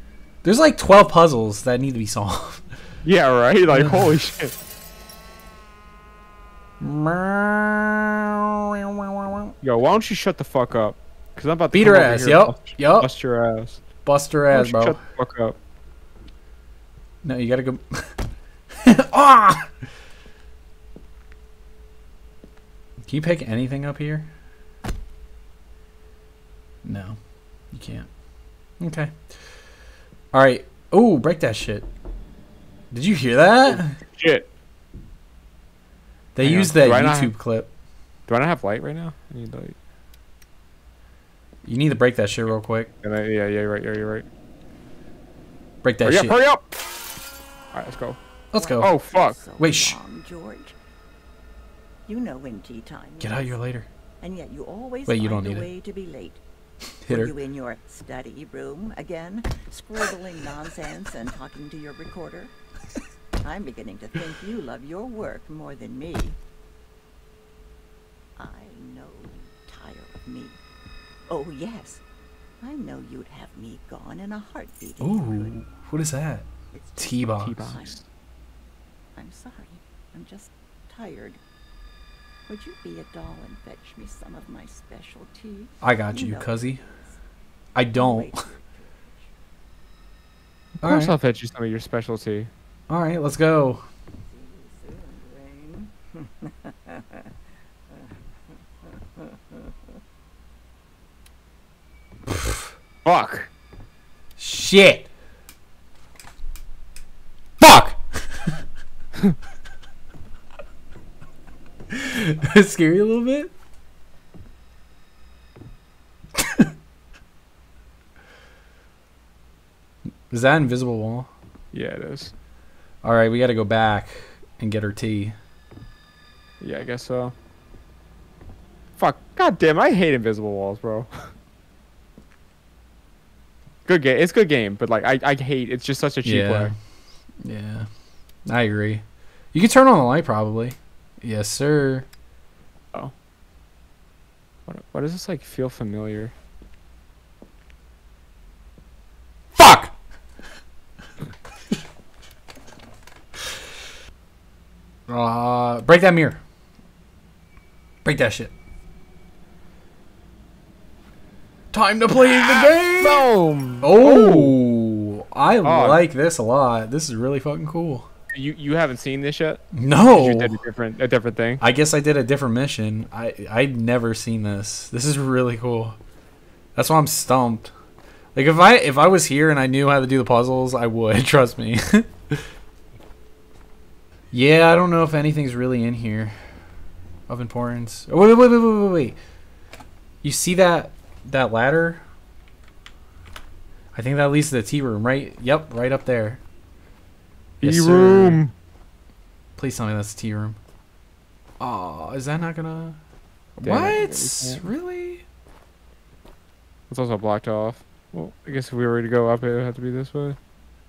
There's like 12 puzzles that need to be solved. yeah, right. Like holy shit. Yo, why don't you shut the fuck up? Cause I'm about to Beat her ass. Yup. Bust, Yup. bust your ass. Bust her ass, bro. Shut the fuck up. No, you gotta go. ah! Can you pick anything up here? No, you can't. Okay. All right. Oh, break that shit. Did you hear that? Shit. They Hang on. used that Do I not YouTube clip. Do I not have light right now? I need light. You need to break that shit real quick. And I, yeah, yeah, you're right. Yeah, you're right. Break that Hurry up! shit. Hurry up! All right, let's go. Let's go. Oh fuck! So Wait, shh. George. You know when tea time Get is, out here later. and yet you always Wait, you find don't a need it. way to be late. Hit her. you in your study room again, scribbling nonsense and talking to your recorder? I'm beginning to think you love your work more than me. I know you tire of me. Oh yes, I know you'd have me gone in a heartbeat. Ooh, what is that? It's just T-box. T-box. I'm sorry. I'm just tired. Would you be a doll and fetch me some of my special tea? I got you, know cuzzy. I don't. here, George. Of course, right. I'll fetch you some of your specialty. All right, let's go. See you soon, Rain. Fuck. Shit. Fuck. It's scary a little bit. is that invisible wall? Yeah, it is. All right, we got to go back and get her tea. Yeah, I guess so. Fuck. God damn, I hate invisible walls, bro. good game. It's a good game, but like I, I hate. It's just such a cheap yeah. way. Yeah. I agree. You can turn on the light probably. Yes, sir. What, what does this like feel familiar? Fuck. uh, break that mirror. Break that shit. Time to play the game. Boom. Oh, I Oh. like this a lot. This is really fucking cool. You you haven't seen this yet? No. You did a different a different thing. I guess I did a different mission. I I'd never seen this. This is really cool. That's why I'm stumped. Like if I if I was here and I knew how to do the puzzles, I would. Trust me. yeah, I don't know if anything's really in here of importance. Oh, wait, wait, wait, wait, wait, wait. You see that that ladder? I think that leads to the tea room, right? Yep, right up there. Yes, sir. room. Please tell me that's the tea room. Oh, is that not gonna? Damn it, what? can't. Really? It's also blocked off. Well, I guess if we were to go up, it would have to be this way.